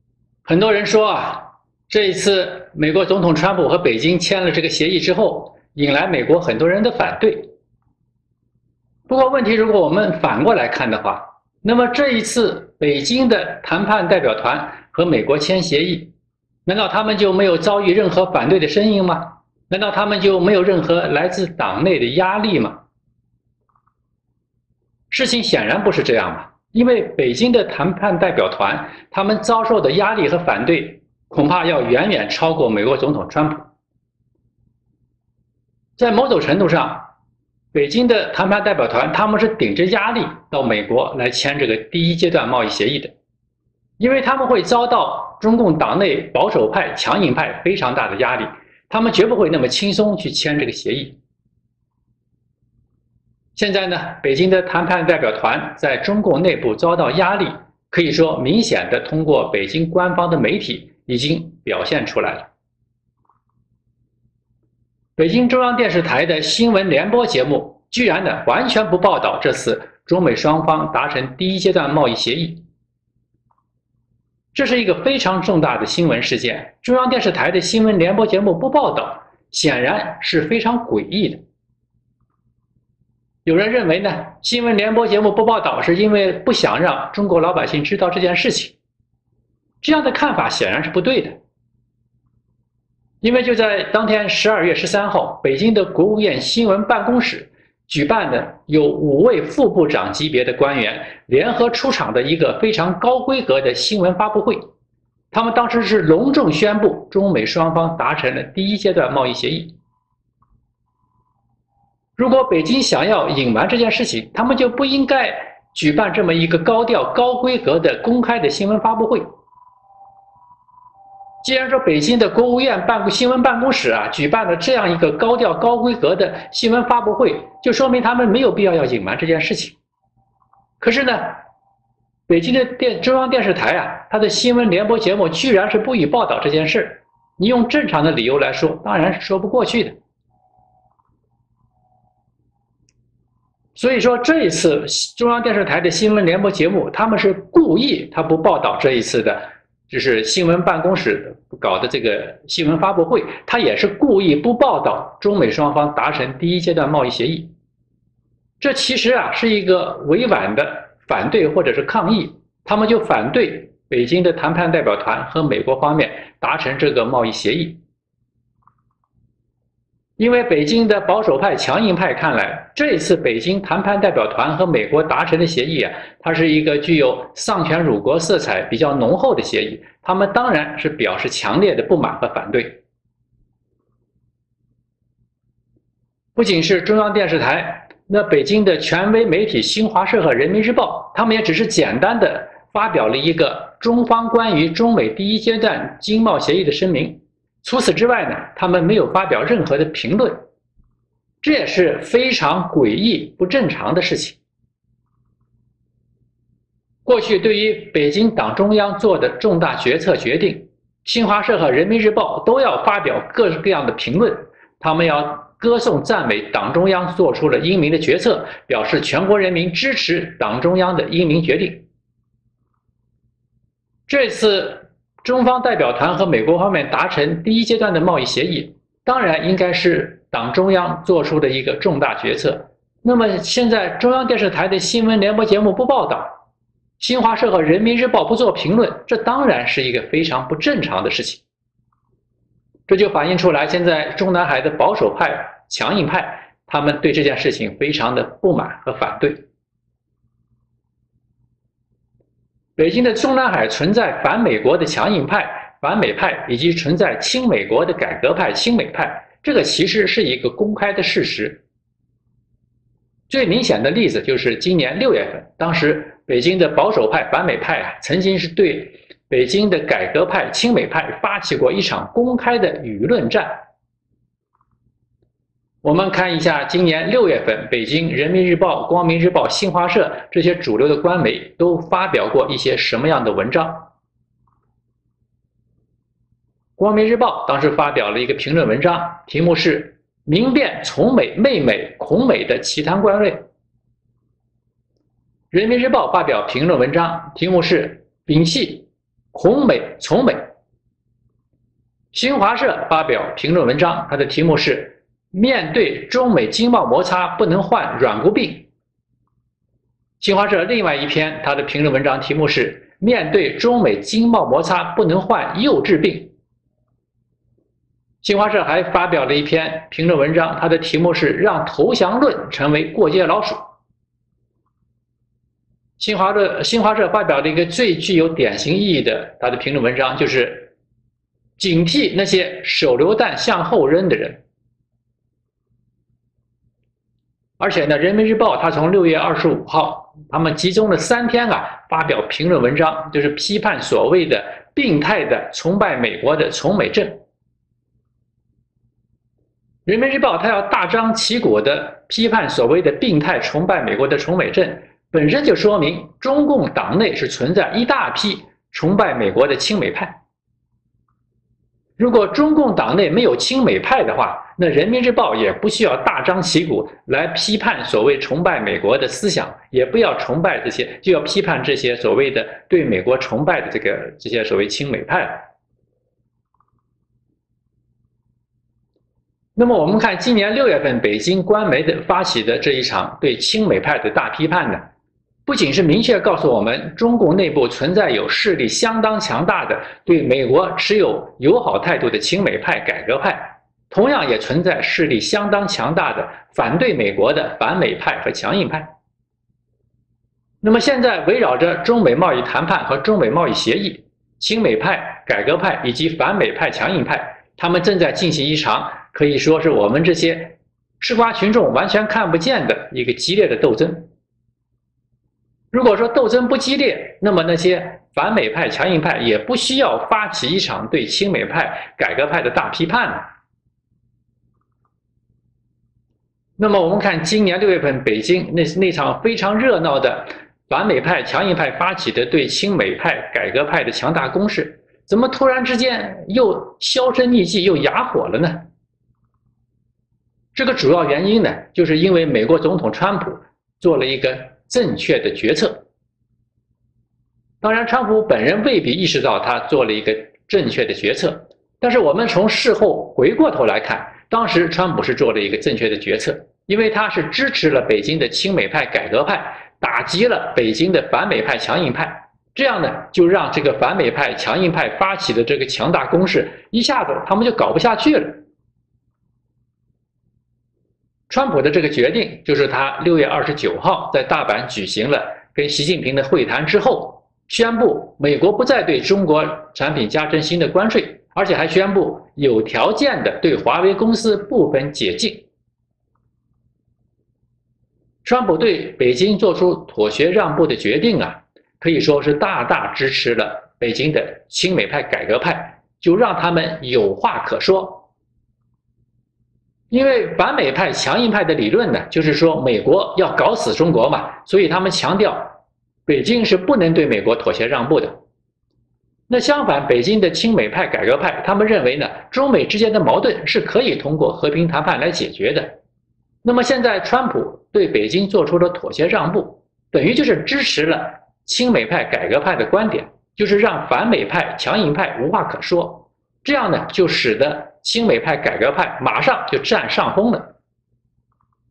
很多人说啊，这一次美国总统川普和北京签了这个协议之后，引来美国很多人的反对。不过问题，如果我们反过来看的话，那么这一次北京的谈判代表团和美国签协议，难道他们就没有遭遇任何反对的声音吗？难道他们就没有任何来自党内的压力吗？事情显然不是这样嘛，因为北京的谈判代表团他们遭受的压力和反对，恐怕要远远超过美国总统川普。在某种程度上，北京的谈判代表团，他们是顶着压力到美国来签这个第一阶段贸易协议的，因为他们会遭到中共党内保守派、强硬派非常大的压力，他们绝不会那么轻松去签这个协议。现在呢，北京的谈判代表团在中共内部遭到压力，可以说明显的通过北京官方的媒体已经表现出来了。北京中央电视台的新闻联播节目居然呢完全不报道这次中美双方达成第一阶段贸易协议，这是一个非常重大的新闻事件。中央电视台的新闻联播节目不报道，显然是非常诡异的。有人认为呢，新闻联播节目不报道是因为不想让中国老百姓知道这件事情，这样的看法显然是不对的。因为就在当天十二月十三号，北京的国务院新闻办公室举办的有五位副部长级别的官员联合出场的一个非常高规格的新闻发布会，他们当时是隆重宣布中美双方达成了第一阶段贸易协议。如果北京想要隐瞒这件事情，他们就不应该举办这么一个高调、高规格的公开的新闻发布会。既然说北京的国务院办公新闻办公室啊举办了这样一个高调高规格的新闻发布会，就说明他们没有必要要隐瞒这件事情。可是呢，北京的电中央电视台啊，它的新闻联播节目居然是不予报道这件事你用正常的理由来说，当然是说不过去的。所以说这一次中央电视台的新闻联播节目，他们是故意他不报道这一次的。就是新闻办公室搞的这个新闻发布会，他也是故意不报道中美双方达成第一阶段贸易协议。这其实啊是一个委婉的反对或者是抗议，他们就反对北京的谈判代表团和美国方面达成这个贸易协议。因为北京的保守派、强硬派看来，这次北京谈判代表团和美国达成的协议啊，它是一个具有丧权辱国色彩比较浓厚的协议，他们当然是表示强烈的不满和反对。不仅是中央电视台，那北京的权威媒体新华社和人民日报，他们也只是简单的发表了一个中方关于中美第一阶段经贸协议的声明。除此之外呢，他们没有发表任何的评论，这也是非常诡异、不正常的事情。过去对于北京党中央做的重大决策决定，新华社和人民日报都要发表各式各样的评论，他们要歌颂赞美党中央做出了英明的决策，表示全国人民支持党中央的英明决定。这次。中方代表团和美国方面达成第一阶段的贸易协议，当然应该是党中央做出的一个重大决策。那么现在中央电视台的新闻联播节目不报道，新华社和人民日报不做评论，这当然是一个非常不正常的事情。这就反映出来，现在中南海的保守派、强硬派，他们对这件事情非常的不满和反对。北京的中南海存在反美国的强硬派、反美派，以及存在亲美国的改革派、亲美派，这个其实是一个公开的事实。最明显的例子就是今年六月份，当时北京的保守派、反美派啊，曾经是对北京的改革派、亲美派发起过一场公开的舆论战。我们看一下，今年六月份，北京人民日报、光明日报、新华社这些主流的官媒都发表过一些什么样的文章？光明日报当时发表了一个评论文章，题目是“明辨从美媚美恐美的奇谈怪论”。人民日报发表评论文章，题目是“摒弃恐美从美”。新华社发表评论文章，它的题目是“面对中美经贸摩擦，不能患软骨病”。新华社另外一篇，他的评论文章题目是“面对中美经贸摩擦，不能患幼稚病”。新华社还发表了一篇评论文章，它的题目是“让投降论成为过街老鼠”。新华社新华社发表了一个最具有典型意义的他的评论文章，就是警惕那些手榴弹向后扔的人。而且呢，《人民日报》他从六月二十五号，他们集中了三天啊，发表评论文章，就是批判所谓的病态的崇拜美国的崇美症。《人民日报》他要大张旗鼓的批判所谓的病态崇拜美国的崇美症。本身就说明中共党内是存在一大批崇拜美国的亲美派。如果中共党内没有亲美派的话，那人民日报也不需要大张旗鼓来批判所谓崇拜美国的思想，也不要崇拜这些，就要批判这些所谓的对美国崇拜的这个这些所谓亲美派。那么我们看今年六月份北京官媒的发起的这一场对亲美派的大批判呢？不仅是明确告诉我们，中共内部存在有势力相当强大的对美国持有友好态度的亲美派、改革派，同样也存在势力相当强大的反对美国的反美派和强硬派。那么现在围绕着中美贸易谈判和中美贸易协议，亲美派、改革派以及反美派、强硬派，他们正在进行一场可以说是我们这些吃瓜群众完全看不见的一个激烈的斗争。如果说斗争不激烈，那么那些反美派、强硬派也不需要发起一场对亲美派、改革派的大批判了。那么我们看今年六月份北京那那场非常热闹的反美派、强硬派发起的对亲美派、改革派的强大攻势，怎么突然之间又销声匿迹、又哑火了呢？这个主要原因呢，就是因为美国总统川普做了一个。正确的决策。当然，川普本人未必意识到他做了一个正确的决策，但是我们从事后回过头来看，当时川普是做了一个正确的决策，因为他是支持了北京的亲美派、改革派，打击了北京的反美派、强硬派，这样呢，就让这个反美派、强硬派发起的这个强大攻势一下子他们就搞不下去了。川普的这个决定，就是他六月二十九号在大阪举行了跟习近平的会谈之后，宣布美国不再对中国产品加征新的关税，而且还宣布有条件的对华为公司部分解禁。川普对北京做出妥协让步的决定啊，可以说是大大支持了北京的亲美派、改革派，就让他们有话可说。因为反美派、强硬派的理论呢，就是说美国要搞死中国嘛，所以他们强调北京是不能对美国妥协让步的。那相反，北京的亲美派、改革派，他们认为呢，中美之间的矛盾是可以通过和平谈判来解决的。那么现在，川普对北京做出了妥协让步，等于就是支持了亲美派、改革派的观点，就是让反美派、强硬派无话可说。这样呢，就使得。亲美派、改革派马上就占上风了。